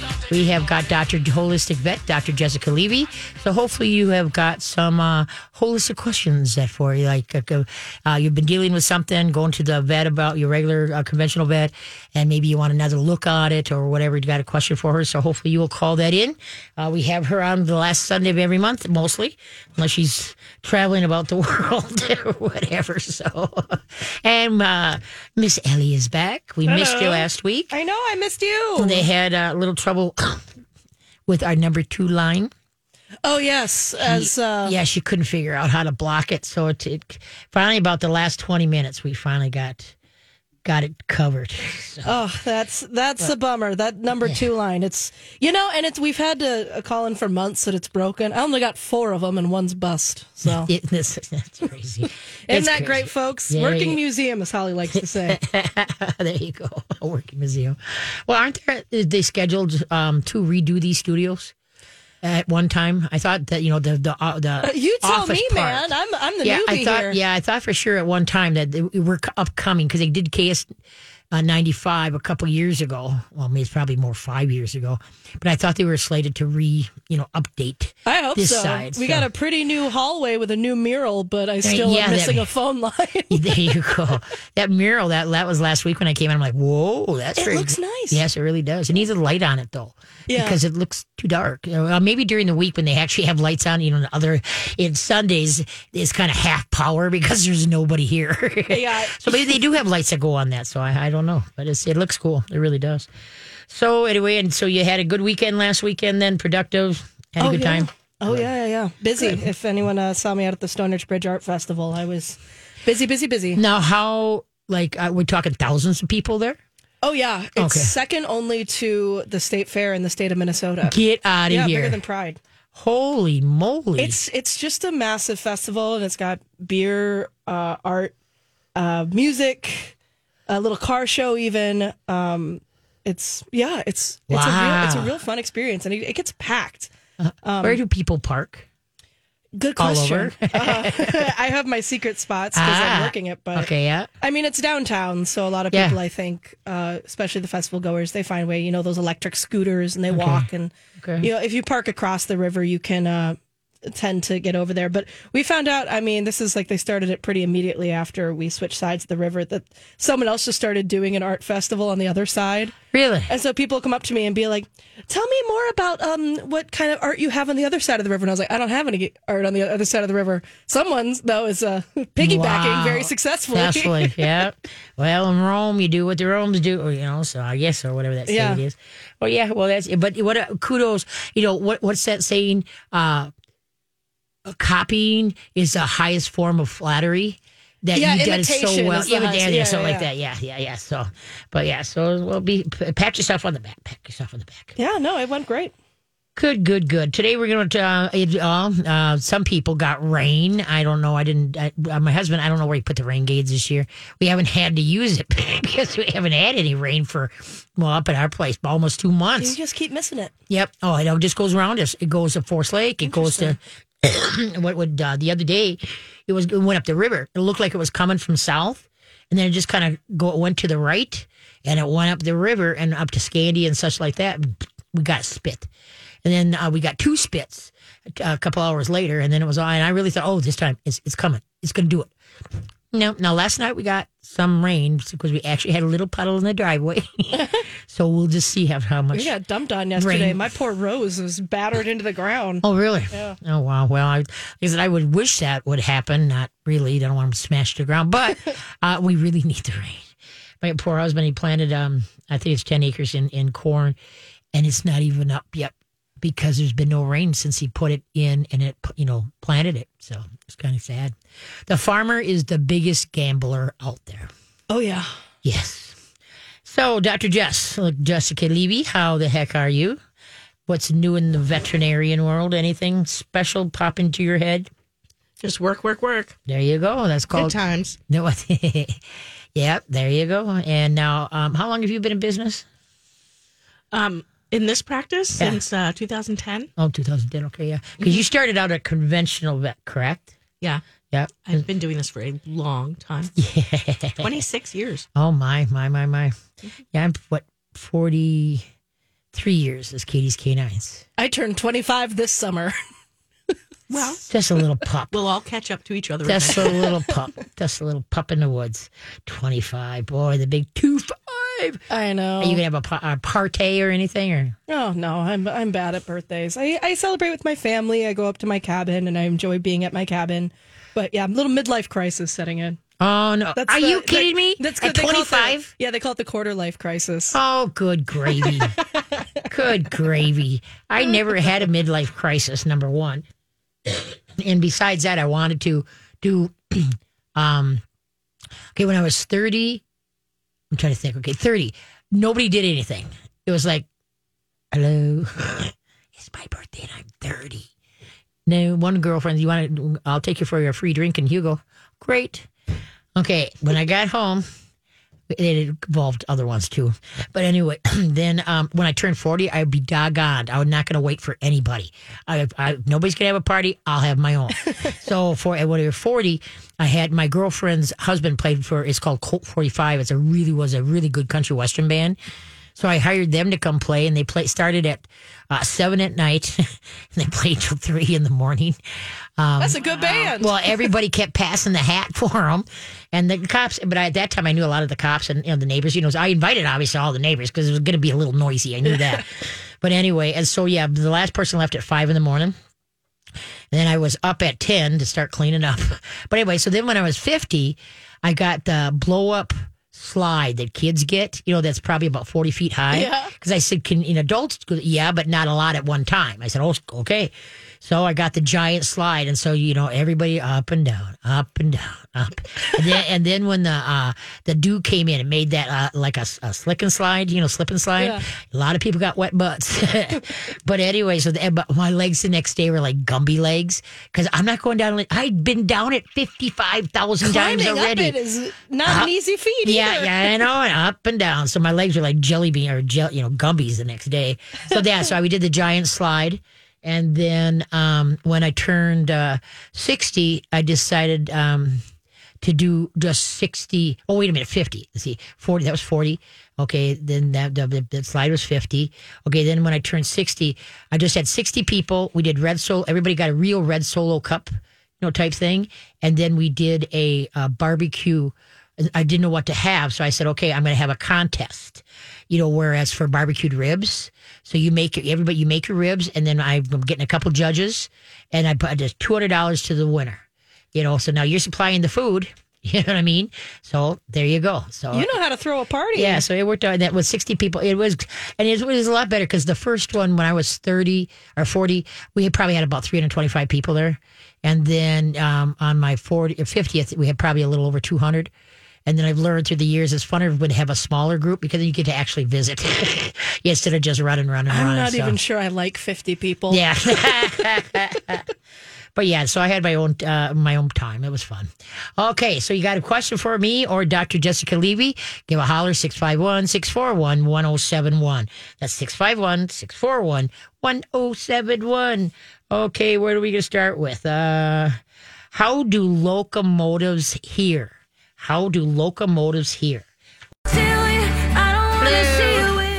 We have got Dr. Holistic Vet, Dr. Jessica Levy. So hopefully you have got some uh, holistic questions that for you. Like uh, uh, you've been dealing with something, going to the vet about your regular uh, conventional vet, and maybe you want another look at it or whatever. You got a question for her. So hopefully you will call that in. Uh, we have her on the last Sunday of every month, mostly, unless she's traveling about the world or whatever. So, and uh, Miss Ellie is back. We missed you last week. I know I missed you. They had a little trouble with our number two line. Oh yes, as uh, yeah, she couldn't figure out how to block it. So it, it finally, about the last twenty minutes, we finally got got it covered. So, oh that's that's a bummer. That number two line. It's you know, and it's we've had to uh, call in for months that it's broken. I only got four of them and one's bust. So it, this, that's crazy. isn't It's that crazy. great, folks? Yeah, Working yeah. museum, as Holly likes to say. there you go, a working museum. Well, aren't there? They scheduled um, to redo these studios at one time. I thought that you know the the uh, the you tell me, part. man. I'm I'm the yeah, newbie I thought. here. Yeah, I thought for sure at one time that they were upcoming because they did KS uh, ninety five a couple years ago. Well, I mean, it's probably more five years ago, but I thought they were slated to re you know update. I hope this so. side, we so. got a pretty new hallway with a new mural, but I still yeah, am that- missing a phone line. there you go. That mural that that was last week when I came in. I'm like, whoa, that's It very looks nice. Yes, it really does. It needs a light on it though, Yeah. because it looks too dark. Uh, maybe during the week when they actually have lights on, you know, the other in Sundays it's kind of half power because there's nobody here. Yeah. so maybe they do have lights that go on that. So I, I don't know, but it's, it looks cool. It really does. So anyway, and so you had a good weekend last weekend, then productive, had a good yeah. time. Oh yeah, yeah, yeah. Busy. If anyone uh, saw me out at the Stone Arch Bridge Art Festival, I was busy, busy, busy. Now, how like uh, we're talking thousands of people there? Oh yeah, it's Okay. second only to the state fair in the state of Minnesota. Get out of yeah, here! bigger than Pride. Holy moly! It's it's just a massive festival, and it's got beer, uh, art, uh, music, a little car show, even. Um, it's yeah, it's it's a real it's a real fun experience, and it, it gets packed. Where do people park? Good question. Uh, I have my secret spots because Ah, I'm working it, but Okay, yeah. I mean, it's downtown, so a lot of Yeah. people, I think, uh, especially the festival goers, they find way, you know, those electric scooters and they walk. And, Okay. you know, if you park across the river, you can uh, tend to get over there. But we found out, I mean, this is like they started it pretty immediately after we switched sides of the river, that someone else just started doing an art festival on the other side. Really? And so people come up to me and be like, tell me more about um, what kind of art you have on the other side of the river. And I was like, I don't have any art on the other side of the river. Someone's, though, is uh, piggybacking Wow. very successfully. Successfully, yeah. Well, in Rome, you do what the Romans do, or, you know. So I guess, or whatever that saying Yeah. is. Well, yeah. Well, that's. But what? uh, Kudos. You know what? What's that saying? Uh, copying is the highest form of flattery. That Yeah, you did so well, yeah, highest- yeah, yeah, something yeah. like that. Yeah, yeah, yeah. So, but yeah. So, well, be pat yourself on the back. Pat yourself on the back. Yeah, no, it went great. Good, good, good. Today we're going to. Uh, it, uh, uh, some people got rain. I don't know. I didn't. I, uh, my husband. I don't know where he put the rain gauge this year. We haven't had to use it because we haven't had any rain for well up at our place almost two months. You just keep missing it. Yep. Oh, it just goes around us. It goes to Forest Lake. It goes to what would uh, the other day. It was it went up the river. It looked like it was coming from south, and then it just kind of go went to the right, and it went up the river and up to Scandy and such like that. We got spit, and then uh, we got two spits a couple hours later, and then it was on. And I really thought, oh, this time it's it's coming. It's to do it. No, now last night we got some rain because we actually had a little puddle in the driveway. so we'll just see how, how much. We got dumped on yesterday. Rain. My poor rose was battered into the ground. Oh, really? Yeah. Oh, wow. Well, I, like I said, I would wish that would happen. Not really. I don't want them to smash to the ground, but uh, we really need the rain. My poor husband, he planted, um, I think it's 10 acres in, in corn, and it's not even up yet because there's been no rain since he put it in and it, you know, planted it. So it's kind of sad. The farmer is the biggest gambler out there. Oh yeah. Yes. So, Dr. Jess, look, Jessica Levy, how the heck are you? What's new in the veterinarian world? Anything special pop into your head? Just work, work, work. There you go. That's Good called. times. No, what? yep, there you go. And now, um, how long have you been in business? Um, in this practice Yeah. since uh, 2010. Oh, 2010. Okay, yeah. Because you started out a conventional vet, correct? Yeah. Yeah. I've been doing this for a long time. Yeah. 26 years. Oh my, my, my, my. Yeah, I'm what forty three years as Katie's canines. I turned 25 this summer. Well, Just a little pup. we'll all catch up to each other. Just a little pup. Just a little pup in the woods. Twenty five. Boy, the big two five. I know. Are you gonna have a, a party or anything? Or Oh no, I'm I'm bad at birthdays. I, I celebrate with my family. I go up to my cabin and I enjoy being at my cabin. But yeah, a little midlife crisis setting in. oh no, That's are the- you kidding that- me? That's good. They call twenty it the- five. Yeah, they call it the quarter life crisis. Oh, good gravy. good gravy. I never had a midlife crisis, number one. And besides that, I wanted to do, um, okay, when I was 30, I'm trying to think, okay, 30, nobody did anything. It was like, hello, it's my birthday and I'm 30. No, one girlfriend, you want to, I'll take you for your free drink in Hugo. Great. Okay, when I got home, it involved other ones too. But anyway, then um, when I turned 40, I'd be doggone. I was not going to wait for anybody. I, I, nobody's going to have a party. I'll have my own. so for when I was 40, I had my girlfriend's husband played for, it's called Colt 45. It's a really, was a really good country western band. So I hired them to come play, and they play started at uh, seven at night, and they played till three in the morning. Um, That's a good band. well, everybody kept passing the hat for them, and the cops. But I, at that time, I knew a lot of the cops and you know, the neighbors. You know, so I invited obviously all the neighbors because it was going to be a little noisy. I knew that. but anyway, and so yeah, the last person left at five in the morning. And then I was up at 10 to start cleaning up. But anyway, so then when I was 50, I got the blow up slide that kids get, you know, that's probably about 40 feet high. Yeah. Because I said, can in adults, yeah, but not a lot at one time. I said, oh, okay. So I got the giant slide. And so, you know, everybody up and down, up and down, up. And then, and then when the uh, the dew came in and made that uh, like a, a slick and slide, you know, slip and slide, Yeah. a lot of people got wet butts. but anyway, so the, but my legs the next day were like Gumby legs because I'm not going down. I'd been down it 55,000 times Climbing up already. it is not an easy feat. Yeah, either. yeah, I know, and up and down. So my legs were like jelly bean or gel, you know, gumbies the next day. So yeah, so we did the giant slide, and then um, when I turned uh, sixty, I decided um, to do just sixty. Oh, wait a minute, fifty. Let's see, forty. That was forty. Okay, then that slide was fifty. Okay, then when I turned sixty, I just had sixty people. We did red solo. Everybody got a real red solo cup, you know, type thing, and then we did a, uh barbecue. I didn't know what to have, so I said, okay, I'm going to have a contest. You know, whereas for barbecued ribs, so you make everybody you make your ribs, and then I'm getting a couple judges, and I put just two hundred dollars to the winner. You know, so now you're supplying the food. You know what I mean? So there you go. So You know how to throw a party. yeah, so it worked out. That was 60 people. It was, and it was a lot better because the first one, when I was 30 or 40, we had probably had about 325 people there. And then um, on my 40 50th, we had probably a little over 200. And then I've learned through the years it's funner when have a smaller group because then you get to actually visit instead of just running, running, I'm running. not so- even sure I like 50 people. yeah. but yeah, so I had my own uh, my own time. It was fun. Okay, so you got a question for me or Dr. Jessica Levy? Give a holler 651-641-1071. That's 651-641-1071. Okay, where are we going to start with? Uh how do locomotives hear? How do locomotives hear?